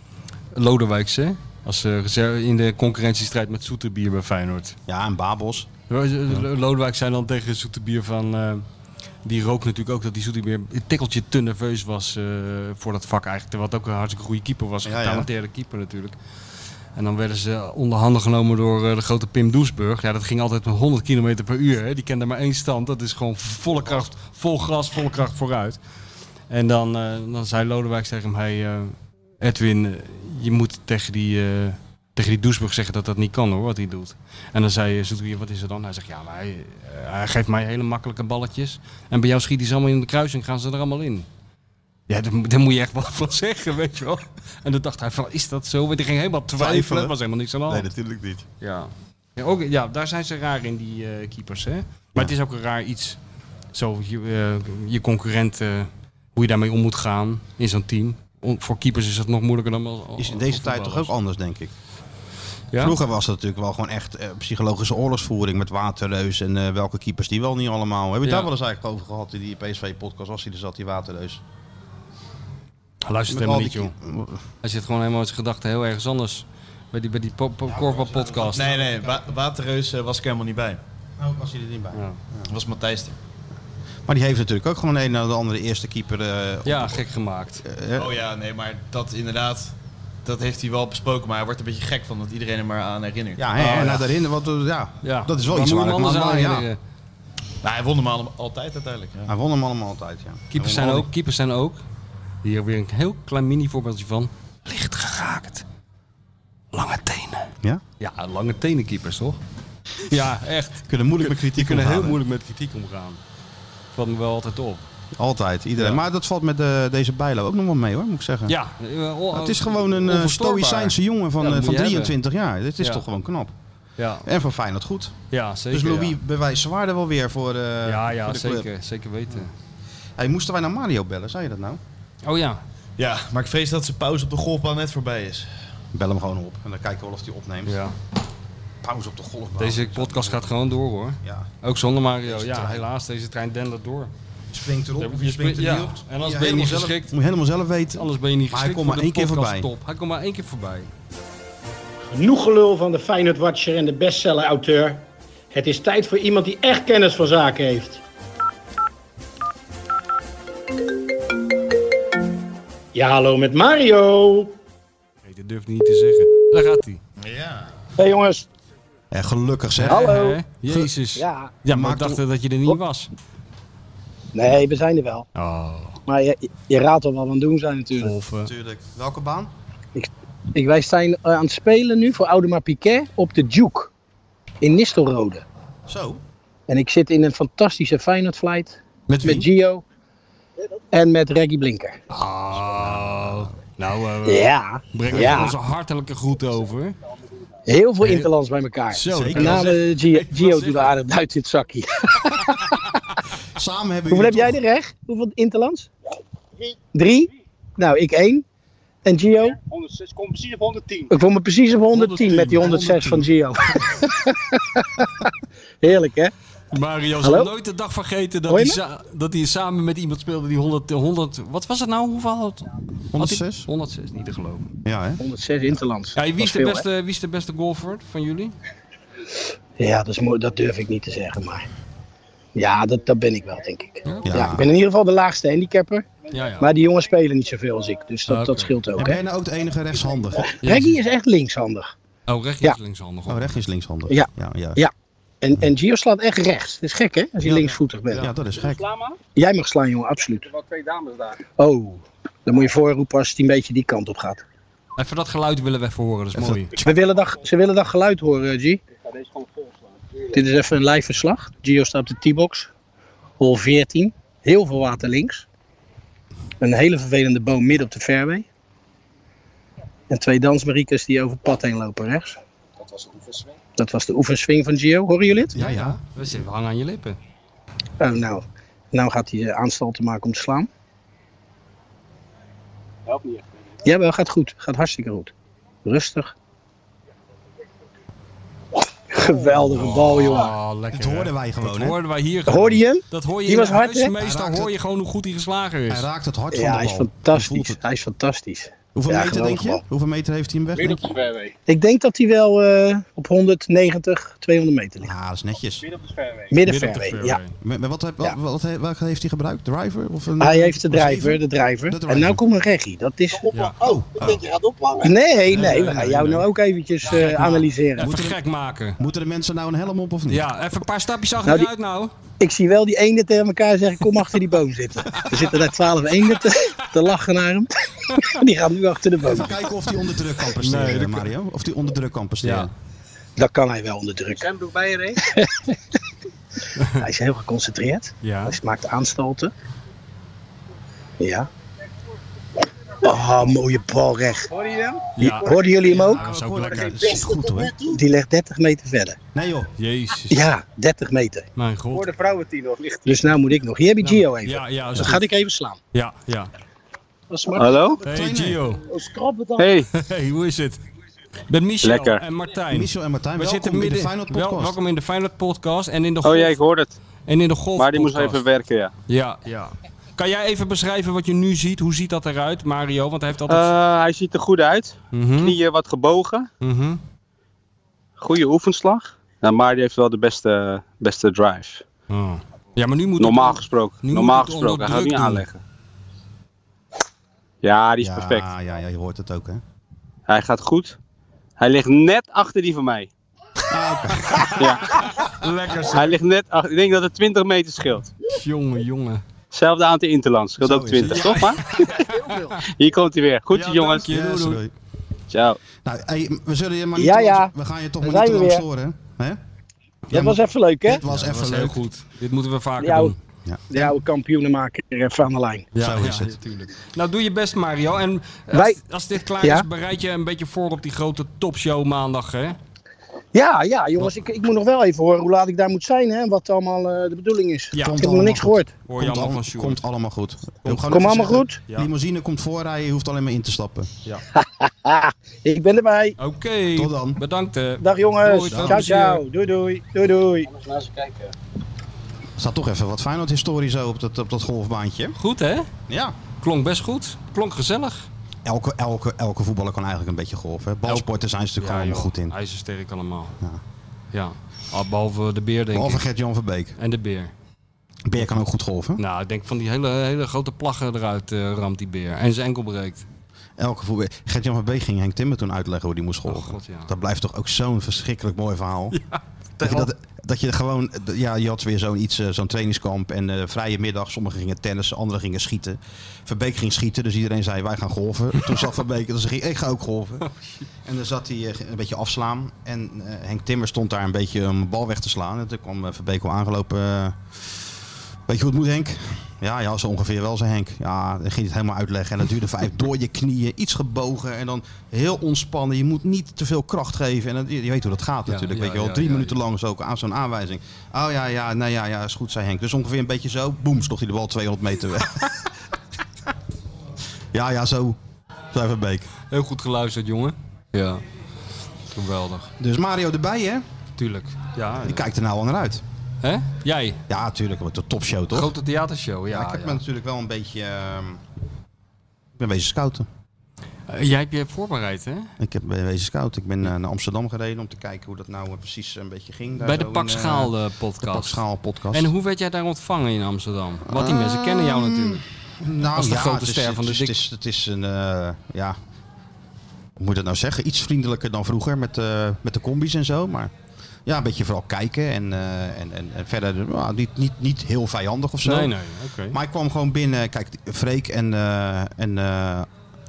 Lodewijkse. Als eh, reserve in de concurrentiestrijd met Zoeterbier bij Feyenoord. Ja, en Babos. eh, Lodewijk zei dan tegen Zoeterbier van... eh, die rook natuurlijk ook dat die Zoeterbier een tikkeltje te nerveus was eh, voor dat vak eigenlijk. Terwijl het ook een hartstikke goede keeper was. Een Ja, ja. getalenteerde keeper natuurlijk. En dan werden ze onder handen genomen door eh, de grote Pim Doesburg. Ja, dat ging altijd met 100 km per uur. Hè. Die kende maar één stand. Dat is gewoon volle kracht, vol gras, volle kracht vooruit. En dan, eh, dan zei Lodewijk tegen hem... Hey, eh, Edwin, eh, je moet tegen die, eh tegen die Doesburg zeggen dat dat niet kan hoor, wat hij doet. En dan zei Zoetwier, wat is er dan? Hij zegt, ja, maar hij, eh, hij geeft mij hele makkelijke balletjes. En bij jou schiet hij ze allemaal in de kruising, gaan ze er allemaal in. Ja, daar, moet- daar moet je echt wat van zeggen, weet je wel. En dan dacht hij van, is dat zo? Want hij ging helemaal twijfelen. Twijfelen. Er was helemaal niks aan de hand. natuurlijk niet. ja. Ja, ook, ja, daar zijn ze raar in, die eh, keepers, hè. Maar het is ook een raar iets. Zo, je, eh, je concurrent, eh, hoe je daarmee om moet gaan in zo'n team. Om- voor keepers is dat nog moeilijker dan... wel- Is in voor deze tijd toch ook voetballers. anders, denk ik. Ja? Vroeger was het natuurlijk wel gewoon echt eh, psychologische oorlogsvoering met Waterreus en eh, welke keepers die wel niet allemaal. Hebben we het Ja. daar wel eens eigenlijk over gehad in die PSV-podcast als hij er zat, die Waterreus? Hij luistert al helemaal niet, die joh. keep- Hij zit gewoon helemaal met zijn gedachten heel ergens anders. Bij die, bij die po- po- korfbalpodcast. Nee, nee, Wa- Waterreus eh, was ik helemaal niet bij. Nou, was hij er niet bij. Ja, Dat was Matthijs er. Maar die heeft natuurlijk ook gewoon een na de andere eerste keeper. eh, op- ja gek gemaakt. eh, Oh ja, nee, maar dat inderdaad, dat heeft hij wel besproken. Maar hij wordt er een beetje gek van dat iedereen hem maar aan herinnert. ja, hè, Oh, en ja. daarin, want eh, ja, Ja. dat is wel Waar iets moet je waar hem ik anders aan maar ja, herinneren? Maar Nou, hij won hem al, altijd uiteindelijk. Ja. Hij won hem allemaal altijd, ja. Keepers zijn ook, keepers zijn ook. Hier weer een heel klein mini voorbeeldje van. Licht geraakt. Lange tenen. Ja? Ja, lange tenen keepers toch? Ja, echt. Kunnen moeilijk met kritiek Die kunnen heel omgaan, hè? moeilijk met kritiek omgaan. Valt me wel altijd op. Altijd, iedereen. Ja. Maar dat valt met eh, deze bijlo ook nog wel mee hoor, moet ik zeggen. Ja. eh, o- Nou, het is gewoon een eh, onverstoorbaar. stoïcijnse jongen van, Ja, dat eh, van moet je hebben. 23 jaar. Dit is Ja. toch gewoon knap. Ja, En voor Feyenoord goed. ja zeker. dus Louis ja. bewijst zijn waarde wel weer voor, eh Ja, ja, voor de club. zeker, zeker weten. Hey, moesten wij naar Mario bellen, zei je dat nou? Oh ja, ja, maar ik vrees dat zijn pauze op de golfbaan net voorbij is. Bel hem gewoon op en dan kijken we wel of hij opneemt. ja. Pauze op de golfbaan. Deze podcast gaat gewoon door hoor. Ja, Ook zonder Mario. Deze Ja, trein. helaas, deze trein dendert door. springt erop of Je je springt er springt- niet ja. op. En Je anders ben je niet helemaal zelf- geschikt. Moet je helemaal zelf weten. Anders ben je niet Maar geschikt hij komt voor maar de één keer podcast voorbij. Top. Hij komt maar één keer voorbij. Genoeg gelul van de Feyenoord Watcher en de bestseller-auteur. Het is tijd voor iemand die echt kennis van zaken heeft. Ja, hallo met Mario. weet, dat durf ik niet te zeggen. Daar gaat hij. Ja. Hey jongens, En gelukkig zeg. Hallo. Jezus. Ja, ja. maar Maak ik dacht dat je er niet was. Nee, we zijn er wel. Oh, eh, Maar je, je- je raadt al wat we aan het doen zijn natuurlijk. golven. Natuurlijk. Welke baan? Ik, wij zijn eh, aan het spelen nu voor Audemars Piguet op de Duke in Nistelrode. Zo. En ik zit in een fantastische Feyenoord flight Met wie? met Gio en met Reggie Blinker. Oh. Nou, eh, we Ja, brengen Ja. onze hartelijke groeten over. heel veel interlands bij elkaar. Zo, dat Zeker. kan Met je wel zeggen. name Gio, Ik wil Gio zeggen. doet wel aardig uit dit zakje. Samen hebben Hoeveel heb jullie jij er echt? Hoeveel interlands? Drie. Nou, ik één. En Gio? 106, kom precies op 110. Ik voel me precies op 110 met die 106 van Gio. Heerlijk hè? Mario zal Hallo? nooit de dag vergeten dat Hoor hij, je sa- dat hij samen met iemand speelde die 100... 100 wat was het nou? Hoeveel? had- had hij- 106? 106, niet te geloven. toch- Ja, hè? 106 interlands. Ja, wie, Dat is de veel, beste, wie is de beste golfer van jullie? hè? Ja, dat, is mooi, dat durf ik niet te zeggen, maar... Ja, dat, dat ben ik wel, denk ik. Ja. Ja. ik ben in ieder geval de laagste handicapper. Ja, ja. Maar die jongens spelen niet zoveel als ik, dus dat, Oké. dat scheelt ook. En Hè? ben je nou ook de enige rechtshandige? Reggie is echt linkshandig. Oh, rechts Ja. is linkshandig. Oh, rechts is linkshandig. Ja. Ja, ja. Ja. En, en Gio slaat echt rechts. Dat is gek, hè? Als je Ja. linksvoetig bent. Ja, dat is gek. Sla maar. Er Jij mag slaan, jongen, absoluut. zijn wel twee dames daar. Oh, dan moet je voorroepen als het een beetje die kant op gaat. Even dat geluid willen we even horen, dat is Even- mooi. Ze willen dat, ze willen dat geluid horen, eh, G. Ik ga deze gewoon volslaan. Dit is even een live verslag. Gio staat op de T-box. Hol 14. Heel veel water links. Een hele vervelende boom midden op de fairway. En twee dansmariekes die over het pad heen lopen rechts. Dat was een oefenswing. Dat was de oefenswing van Gio. Horen jullie dit? Ja, ja. We zitten- we hangen aan je lippen. Oh, nou. Nou gaat hij eh, aanstalten maken om te slaan. Helpt niet echt. Jawel, gaat goed. Gaat hartstikke goed. Rustig. Geweldige bal, jongen. Oh, lekker. Dat hoorden hè? wij gewoon, Dat hè? hoorden wij hier gewoon. Hoorde je hem? Dat hoor je Die in was de hard, huis. hè? Hij Meestal raakt hoor je gewoon hoe goed hij geslagen Hij is. raakt het hart van Ja, de hij bal. is Je voelt fantastisch. het. Hij is fantastisch. Hoeveel Ja, meter denk geweldig je? bal. Hoeveel meter heeft hij hem weg? Midden denk op de je? fairway. Ik denk dat hij wel eh, op 190, 200 meter ligt. Ja, dat is netjes. Midden op de fairway. Midden Midden op de fairway, ja. fairway. Maar maar wat, heb- wat, Ja. wat, he- welke heeft hij gebruikt? Driver? Of een, Hij heeft de of zeven? driver, de driver. De En driver. nou komt een reggie. Dat is... Ja. Oh, ik denk je gaat ophangen. Nee, nee, we nee, gaan jou nee. nou ook eventjes eh, analyseren. Even gek maken. Moeten de mensen nou een helm op of niet? Ja, even een paar stapjes Nou, die- achteruit nou. Ik zie wel die eenden tegen elkaar zeggen, kom achter die boom zitten. Er zitten daar twaalf eenden te, te lachen naar hem. Die gaan nu achter de boom. Even kijken of hij onder druk kan presteren, Nee, dat kan- Mario. Of hij onder druk kan presteren. Ja. Dat kan hij wel onder druk. Zijn broek bij je reed. Hij is heel geconcentreerd. Ja. Hij maakt aanstalten. Ja. Oh, mooie bal recht. Hoor je hem? Ja. Hoorden jullie hem ook? dat was ook lekker. Dat is goed hoor. Die ligt 30 meter verder. Nee joh. Jezus. Ja, 30 meter. Mijn god. Voor de vrouwentien nog ligt. Dus nou moet ik nog. Hier heb je Gio even. Ja, ja. is goed. Dan ga ik even slaan. Ja, ja. Oh. Hallo? Hey Gio. Hey, Hey, hoe is het? Met Michel Lekker. en Martijn. Michel en Martijn, We welkom zitten midden, in de Final wel- Podcast. welkom in de Feyenoord podcast en in de oh golf, ja, ik hoor het. en in de golf Maar die moest podcast. even werken, ja. Ja, ja. Kan jij even beschrijven wat je nu ziet? Hoe ziet dat eruit, Mario? Want hij heeft altijd... Eh, hij ziet er goed uit. Mhm, Knieën wat gebogen. mhm. Goede oefenslag. Nou, maar die heeft wel de beste, beste drive. Oh. Ja, maar nu moet Normaal het- gesproken. nu Normaal moet het onder gesproken. Hij gaat het niet druk doen. aanleggen. Ja, die is ja, perfect. Ja, ja, je hoort het ook hè. Hij gaat goed. Hij ligt net achter die van mij. ja, Ah, Lekker zeg. hij ligt net achter. Ik denk dat het 20 meter scheelt. Jongen, jongen. Hetzelfde aantal Interlands. Scheelt Zo ook is het. 20, toch? Maar? Hier komt hij weer. Goed, Ja, jongens. dank je. Yes, doei, doei. doei. Ciao. Nou, hey, we zullen je maar niet Ja, te lang- ja. We gaan je toch Daar maar niet te zijn lang we storen. Hè? Dat was even leuk, hè? Dit was Ja, even dat was leuk. heel goed. Dit moeten we vaker Ja, doen. De oude kampioenenmaker even aan de lijn. Zo is het. natuurlijk. Nou, doe je best, Mario. En eh, als, Wij- als dit klaar Ja? is, bereid je een beetje voor op die grote topshow maandag, hè? Ja, ja, jongens, ik, ik moet nog wel even horen hoe laat ik daar moet zijn hè, en wat allemaal eh, de bedoeling is. Ja. ik Komt heb nog allemaal niks goed. gehoord. Hoor je komt, allemaal allemaal, van Sjoerd. komt allemaal goed. Kom Kom allemaal goed? Ja. Limousine komt voorrijden, je hoeft alleen maar in te stappen. Ah, ik ben erbij. Oké. Tot dan. Bedankt, eh. hè. Dag Doei, jongens. veel ciao, plezier. ciao. Doei, doei. Doei, doei. Staat toch even wat Feyenoord-historie zo op dat, op dat golfbaantje. Goed, hè? Ja. Klonk best goed. Klonk gezellig. Elke, elke, elke voetballer kan eigenlijk een beetje golf. Hè? Balsporten zijn ze natuurlijk allemaal goed in. IJzersterk allemaal. Ja. Ja. ja. Ah, behalve de beer, denk Behalve ik. Gert-Jan van Beek. En de beer. Beer kan ook goed golven. Nou, ik denk van die hele, hele grote plaggen eruit eh, ramt die beer. En zijn enkel breekt. Elke voetbal. Gert-Jan van Beek ging Henk Timmer toen uitleggen hoe die moest golven. Oh, God, ja. Dat blijft toch ook zo'n verschrikkelijk mooi verhaal. Dat je, dat, dat je gewoon, ja, je had weer zo'n iets, eh, zo'n trainingskamp en eh, vrije middag. Sommigen gingen tennissen, anderen gingen schieten. Verbeek ging schieten, dus iedereen zei wij gaan golven. Toen zat Verbeek, dus ging, ik ga ook golven. En dan zat hij eh, een beetje afslaan. En eh, Henk Timmer stond daar een beetje een bal weg te slaan. En toen kwam eh, Verbeek al aangelopen. eh, Weet je hoe het moet, Henk? Ja, ja, zo ongeveer wel, zei Henk. Ja, dan ging het helemaal uitleggen. En dat duurde vijf door je knieën, iets gebogen en dan heel ontspannen. Je moet niet te veel kracht geven. En dat- je je weet hoe dat gaat Ja, natuurlijk. ja, weet je wel, ja, drie ja, minuten ja. lang zo ook aan zo'n aanwijzing. Oh ja, ja, nou ja, ja, is goed, zei Henk. Dus ongeveer een beetje zo, boem, stond hij de bal 200 meter weg. ja, ja, zo. Zo even beek. Heel goed geluisterd, jongen. Ja. Geweldig. Dus Mario erbij, hè? Tuurlijk. Ja. Die kijkt er nou al naar uit. Hè? Jij? Ja, tuurlijk, wordt de topshow toch? Grote theatershow, ja. Maar ik heb ja. me natuurlijk wel een beetje. ehm, Ik ben wezen scouten. Eh, jij hebt je hebt voorbereid, hè? Ik heb bij wezen scout. Ik ben eh, naar Amsterdam gereden om te kijken hoe dat nou eh, precies een beetje ging. daar Bij zo de in, Pak eh, Schaal eh, de podcast. Pak Schaal podcast. En hoe werd jij daar ontvangen in Amsterdam? Want Ehm, die mensen kennen jou natuurlijk. nou, was de grote het is- ster van de het is, dik- het is, het is een, eh, ja, hoe moet ik dat nou zeggen? Iets vriendelijker dan vroeger met, eh, met de combis en zo. Maar ja, een beetje vooral kijken en, eh, en, en, en verder nou, niet, niet, niet heel vijandig of zo. Nee, nee, oké. Maar ik kwam gewoon binnen. Kijk, Freek en, eh, en, eh,